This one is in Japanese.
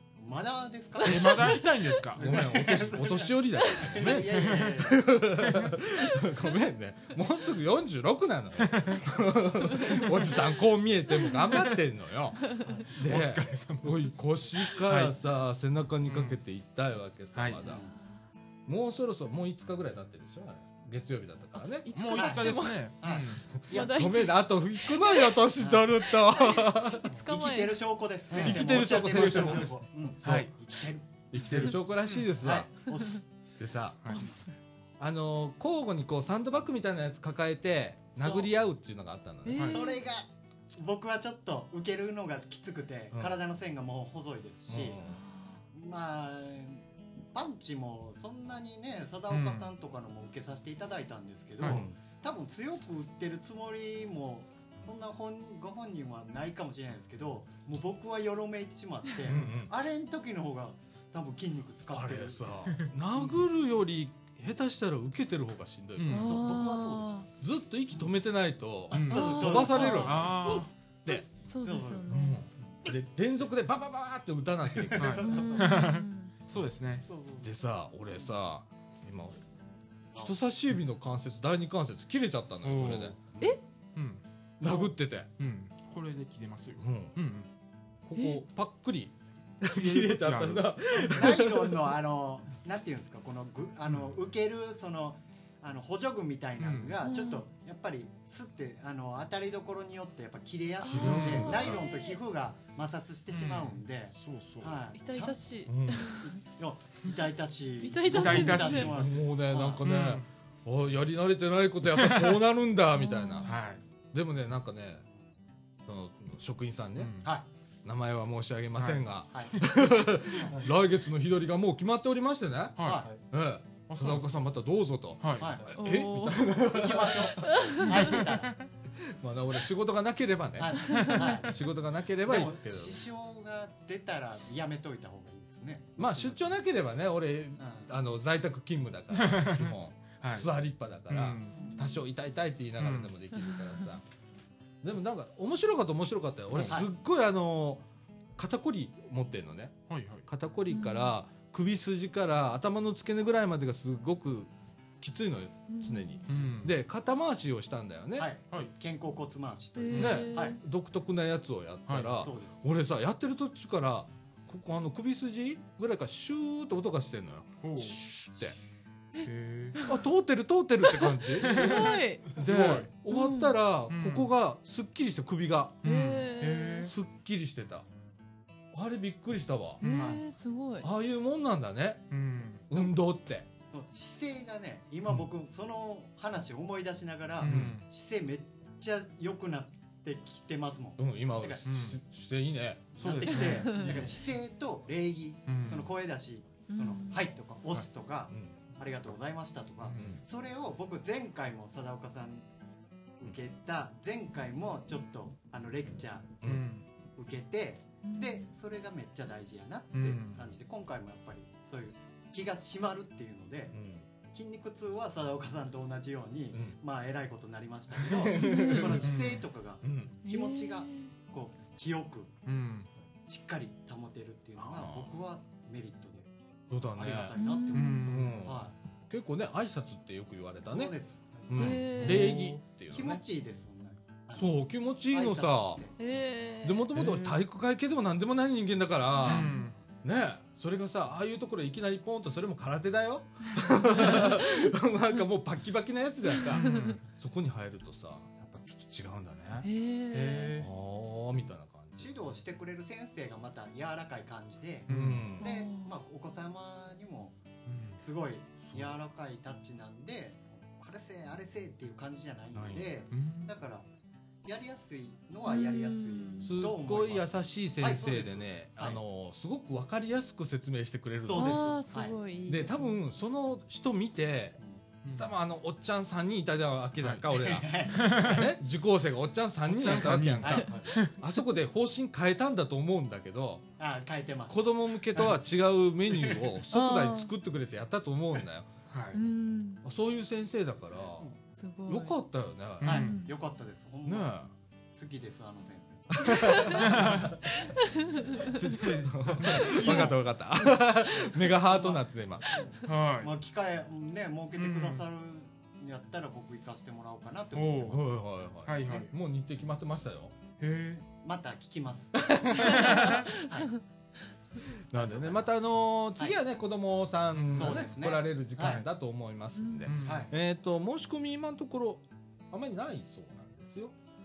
まだですかえまだ痛いんですかごめんお 年お年寄りだよご いめやいんやいやいやごめんねもうすぐ46なの よおじさんこう見えても頑張ってんの よおで疲れ様おい腰からさ、背中にかけて痛いわけさ、はいまだもうそろそろもう5日ぐらい経ってるでしょあれ月曜日だったからねいつもうから5日ででもすねはいいやまだごめんねあと行くのよ年取ると捕生まきえてる証拠です生きてる証拠生きてる証生きてる証拠うんそうはい生きてる生きてる証拠らしいですわ、はいおすでさはいあのー交互にこうサンドバッグみたいなやつ抱えて殴り合うっていうのがあったのえね、ーそれが僕はちょっと受けるのがきつくてうん体の線がもう細いですしうまあパンチもそんなにね貞岡さんとかのも受けさせていただいたんですけどうん多分強く打ってるつもりもそんな本ご本人はないかもしれないですけどもう僕はよろめいてしまってうんうんあれん時の方が多分筋肉使あってれるさ殴るより下手したら受けてる方がしんどい、うんそう僕はずっと息止めてないと、うんそうそう飛ばされるあで,、そうですようねん、で連続でババババって打たなきゃいけあない、はういんうんそうですねそうそうでさ俺さ今人差し指の関節第二関節切れちゃったのよそれでうん殴ってて、うんこれで切れますようん、うんこえこパックリ切れちゃったんだナイロンのあのなんていうんですかこのぐあの受けるそのあの補助具みたいなのがうんちょっとやっぱりすってあの当たりどころによってやっぱ切れやすい切れのやですいナイロンと皮膚が摩擦してしまうんで、そうそう、はい、痛々しいうんいや痛々しい痛々しい痛々しいものもうねなんかうんね、あやり慣れてないことやったらこうなるんだみたいな、はでもねなんかねその職員さんい、ね、うんは名前は申し上げませんが、いはい来月の日取りがもう決まっておりましてね、ははいええ、い、あそ貞うなん岡ですさんまたどうぞと、はい、はいおえー行きましょう入ってたらまあね俺仕事がなければね、はいは仕事がなけれいばでいいもけど支障が出たらやめといた方がいいですねまあ出張なければね俺うんあの在宅勤務だから 基本はい、座りっぱだから、うん多少痛い痛いって言いながらでもできるからさ、でもなんか面白かった面白かったよ俺すっはいごいあの肩こり持ってんのねはいはい、肩こりから首筋から頭の付け根ぐらいまでがすごくきついのよ常に、うん、で肩回しをしたんだよね、はいはい肩甲骨回しとうんいうねへーはい独特なやつをやったら、はそうです俺さやってる途中からここあの首筋ぐらいからシューって音がしてんのよおうシューってへあ通ってる通ってるって感じ ですごいすごい終わったら、うんここがすっきりして首がーうんへーすっきりしてたあれびっくりしたわえうんー、すごい。ああいうもんなんだねうん運動って姿勢がね今僕その話思い出しながらうん姿勢めっちゃ良くなってきてますもんうん今はてかししていいねそうですなねってきてだから姿勢と礼儀うんその声出しうんその「はい」とか「押す」とかうん「ありがとうございました」とかうんそれを僕前回も貞岡さん受けた前回もちょっとあのレクチャーうん受けてうんでそれがめっちゃ大事やなってうん感じで今回もやっぱりそういう気が締まるっていうので筋肉痛は貞岡さんと同じようにうんまあえらいことになりました けどこの姿勢とかがうん気持ちがへーこう清くうんしっかり保てるっていうのがあー僕はメリットでそうだありがたねいなって思うう。んうんは結構ね挨拶ってよく言われい、たそうねです。うんへー礼儀っていう気の持ねちいいですもんね。あのそう気持ちいいのさ挨拶してえーでもともと体育会系でも何でもない人間だからう、んねえそれがさああいうところいきなりポンとそれも空手だよなんかもうパッキパキなやつだかうんそこに入るとさやっぱちょっと違うんだへねえへああみたいな感じ指導してくれる先生がまた柔らかい感じで、ううんんで、まあお子様にもすごい柔らかいタッチなんで、あれせえあれせえっていう感じじゃないんで、うんだからやりやすいのはやりやすうんい。すっごい優しい先生でね、はいあのすごく分かりやすく説明してくれるのそうですあーすごいいいです多分その人見てうん多分あのおっちゃん3人いたじゃんわけだか、俺ら、ね、受講生がおっちゃん3人いたわけやんか、はい、はいあそこで方針変えたんだと思うんだけどあ変えてます。子供向けとは違うメニューを 即座に作ってくれてやったと思うんだよはいうんそういう先生だからすごいよかったよね、はうい、んよかったです。ほんねま好きですあの先生。え分かった分かった 目がハートになってた今はいまあ機会ね設けてくださるんやったら僕行かせてもらおうかなって思っておますうはいはいははいいはいもう日程決まってましたよへまた聞き ます。なんでねまたあのー次はね、子供さんがそうねですね来られる時間だと思いますんで、えうんはいえっ、と申し込み今のところあまりないそうなんですよ